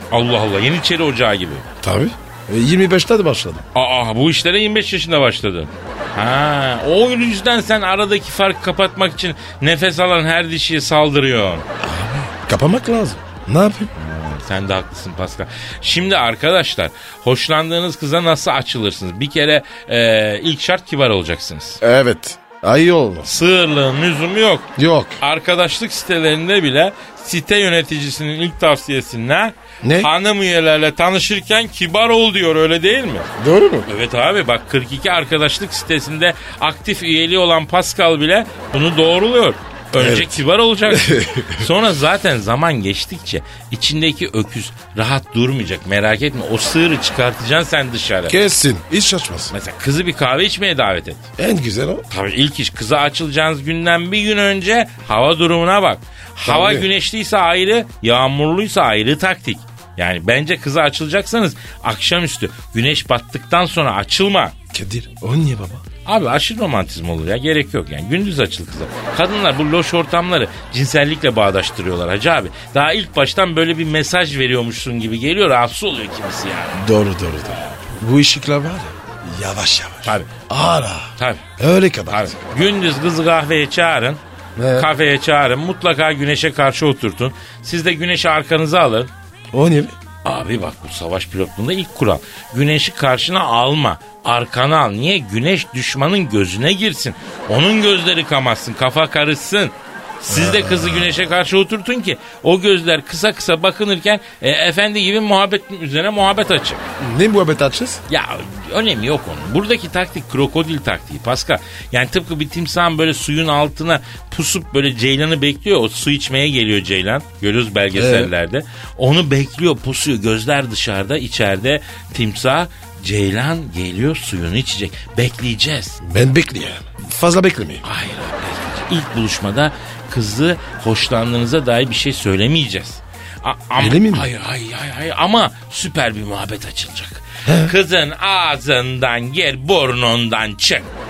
Allah Allah Yeniçeri Ocağı gibi. Tabii. E, 25'te de başladım. Aa bu işlere 25 yaşında başladın. Ha, o yüzden sen aradaki farkı kapatmak için nefes alan her dişiye saldırıyorsun. Kapamak lazım. Ne yapayım? Sen de haklısın Pascal. Şimdi arkadaşlar hoşlandığınız kıza nasıl açılırsınız? Bir kere e, ilk şart kibar olacaksınız. Evet. Ayı olmaz. Sığırlığın lüzumu yok. Yok. Arkadaşlık sitelerinde bile site yöneticisinin ilk tavsiyesi ne? Ne? Hanım üyelerle tanışırken kibar ol diyor öyle değil mi? Doğru mu? Evet abi bak 42 arkadaşlık sitesinde aktif üyeliği olan Pascal bile bunu doğruluyor. Önce Evet. kibar olacak. Sonra zaten zaman geçtikçe içindeki öküz rahat durmayacak merak etme. O sığırı çıkartacaksın sen dışarı. Kesin. Hiç şaşmasın. Mesela kızı bir kahve içmeye davet et. En güzel o. Tabii ilk iş kıza açılacağınız günden bir gün önce hava durumuna bak. Hava Tabii. güneşliyse ayrı, yağmurluysa ayrı taktik. Yani bence kıza açılacaksanız akşamüstü güneş battıktan sonra açılma. Kadir o niye baba? Abi aşırı romantizm olur ya gerek yok yani gündüz açıl kıza. Kadınlar bu loş ortamları cinsellikle bağdaştırıyorlar hacı abi. Daha ilk baştan böyle bir mesaj veriyormuşsun gibi geliyor rahatsız oluyor kimisi yani. Doğru doğru doğru. Bu ışıklar var ya. Yavaş yavaş. Tabii Ara. tabii. Öyle kadar. Abi, gündüz kızı kahveye çağırın. Evet. Kafeye çağırın. Mutlaka güneşe karşı oturtun. Siz de güneşi arkanıza alın. O niye? be? Abi bak bu savaş pilotluğunda ilk kural. Güneşi karşına alma. Arkana al. Niye? Güneş düşmanın gözüne girsin. Onun gözleri kamasın. Kafa karışsın. Siz de kızı güneşe karşı oturtun ki o gözler kısa kısa bakınırken e, efendi gibi muhabbetin üzerine muhabbet açın. Ne muhabbet açacağız? Ya önemi yok onun. Buradaki taktik krokodil taktiği Pascal. Yani tıpkı bir timsahın böyle suyun altına pusup böyle ceylanı bekliyor. O su içmeye geliyor ceylan. Görüyoruz belgesellerde. Onu bekliyor pusuyor. Gözler dışarıda içeride timsah. Ceylan geliyor suyunu içecek. Bekleyeceğiz. Ben bekliyorum. Fazla beklemeyeyim. Hayır abi, bekleyeceğiz. İlk buluşmada kızı hoşlandığınıza dair bir şey söylemeyeceğiz. A- ama- Öyle mi? Hayır hayır hayır, hayır. ama süper bir muhabbet açılacak. Kızın ağzından gir burnundan çık.